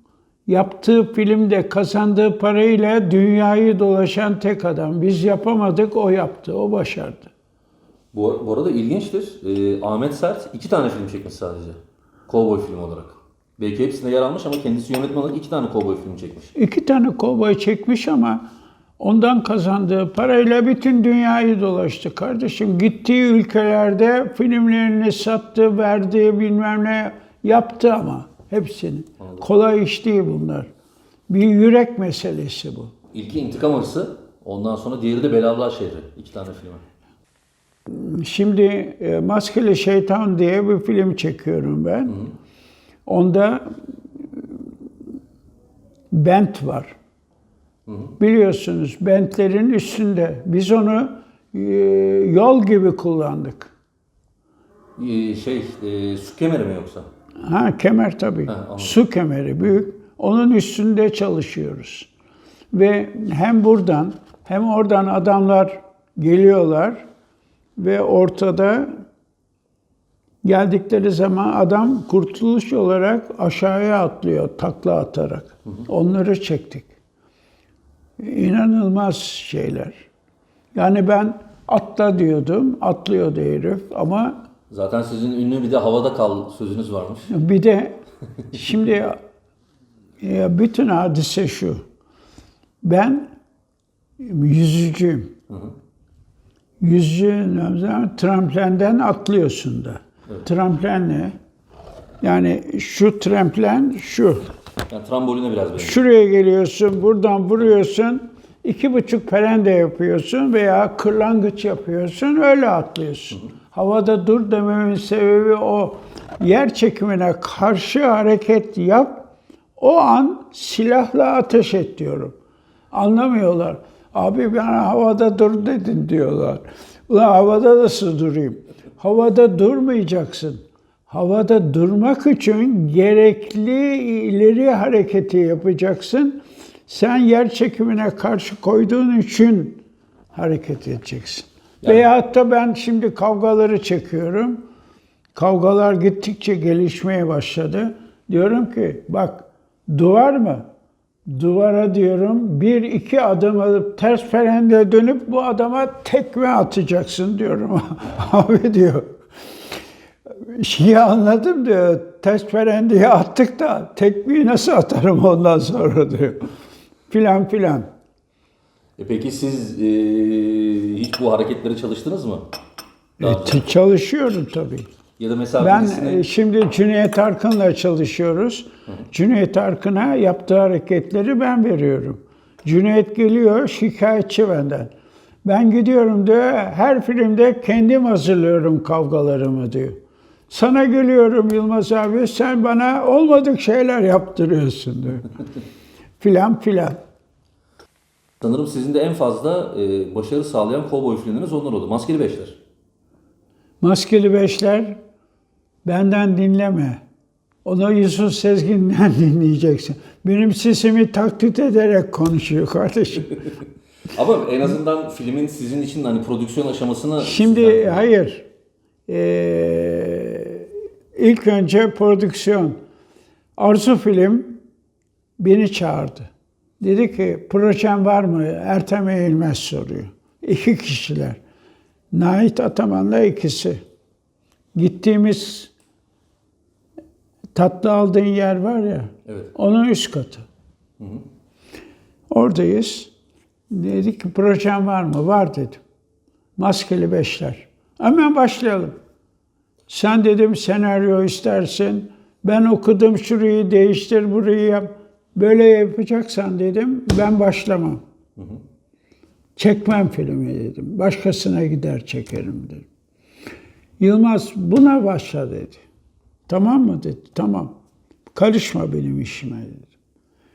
yaptığı filmde kazandığı parayla dünyayı dolaşan tek adam. Biz yapamadık, o yaptı, o başardı. Bu, bu arada ilginçtir. Ee, Ahmet Sert iki tane film çekmiş sadece. Cowboy film olarak. Belki hepsinde yer almış ama kendisi yönetmen olarak iki tane cowboy film çekmiş. İki tane kovboy çekmiş ama ondan kazandığı parayla bütün dünyayı dolaştı kardeşim. Gittiği ülkelerde filmlerini sattı, verdi, bilmem ne yaptı ama hepsini. Kolay iş değil bunlar. Bir yürek meselesi bu. İlki İntikam Hırsı, ondan sonra diğeri de Belalar Şehri. İki tane film. Şimdi e, Maskeli Şeytan diye bir film çekiyorum ben. Onda e, bent var. Biliyorsunuz bentlerin üstünde. Biz onu e, yol gibi kullandık. Ee, şey, e, su kemeri mi yoksa? Ha kemer tabii. anladım. Su kemeri büyük. Onun üstünde çalışıyoruz. Ve hem buradan hem oradan adamlar geliyorlar ve ortada geldikleri zaman adam kurtuluş olarak aşağıya atlıyor takla atarak. Onları çektik. İnanılmaz şeyler. Yani ben atla diyordum, atlıyordu herif ama Zaten sizin ünlü bir de havada kal sözünüz varmış. bir de şimdi e, bütün hadise şu. Ben yüzücüyüm. Yüzücü zaman tramplenden atlıyorsun da. Tramplen ne? Yani şu tramplen şu. Yani tramboline biraz benziyor. Şuraya geliyorsun, buradan vuruyorsun. iki buçuk perende yapıyorsun veya kırlangıç yapıyorsun, öyle atlıyorsun. Havada dur dememin sebebi o. Yer çekimine karşı hareket yap, o an silahla ateş et diyorum. Anlamıyorlar. Abi bana havada dur dedin diyorlar. Ulan havada nasıl durayım? Havada durmayacaksın. Havada durmak için gerekli ileri hareketi yapacaksın. Sen yer çekimine karşı koyduğun için hareket edeceksin. Veyahut da ben şimdi kavgaları çekiyorum. Kavgalar gittikçe gelişmeye başladı. Diyorum ki bak duvar mı? Duvara diyorum bir iki adım alıp ters perende dönüp bu adama tekme atacaksın diyorum. Abi diyor. şeyi anladım diyor. Test veren diye attık da tekmeyi nasıl atarım ondan sonra diyor. Filan filan. E peki siz e, hiç bu hareketleri çalıştınız mı? Daha önce? E, çalışıyorum tabii. Ya da mesela Ben birisine- e, şimdi Cüneyt Arkın'la çalışıyoruz. Cüneyt Arkın'a yaptığı hareketleri ben veriyorum. Cüneyt geliyor şikayetçi benden. Ben gidiyorum diyor, her filmde kendim hazırlıyorum kavgalarımı diyor. Sana geliyorum Yılmaz abi, sen bana olmadık şeyler yaptırıyorsun diyor. filan filan. Sanırım sizin de en fazla e, başarı sağlayan kovboy filmleriniz onlar oldu. Maskeli Beşler. Maskeli Beşler benden dinleme. Onu Yusuf Sezgin'den dinleyeceksin. Benim sesimi taklit ederek konuşuyor kardeşim. Ama en azından filmin sizin için hani prodüksiyon aşamasını Şimdi sizden- hayır. Ee, ilk önce prodüksiyon. Arzu Film beni çağırdı. Dedi ki projen var mı? Ertem Eğilmez soruyor. İki kişiler. Nait Ataman'la ikisi. Gittiğimiz tatlı aldığın yer var ya. Evet. Onun üst katı. Oradayız. Dedik ki projen var mı? Var dedim. Maskeli beşler. Hemen başlayalım. Sen dedim senaryo istersin. Ben okudum şurayı değiştir burayı yap. Böyle yapacaksan dedim ben başlamam. Çekmem filmi dedim. Başkasına gider çekerim dedim. Yılmaz buna başla dedi. Tamam mı dedi. Tamam. Karışma benim işime dedi.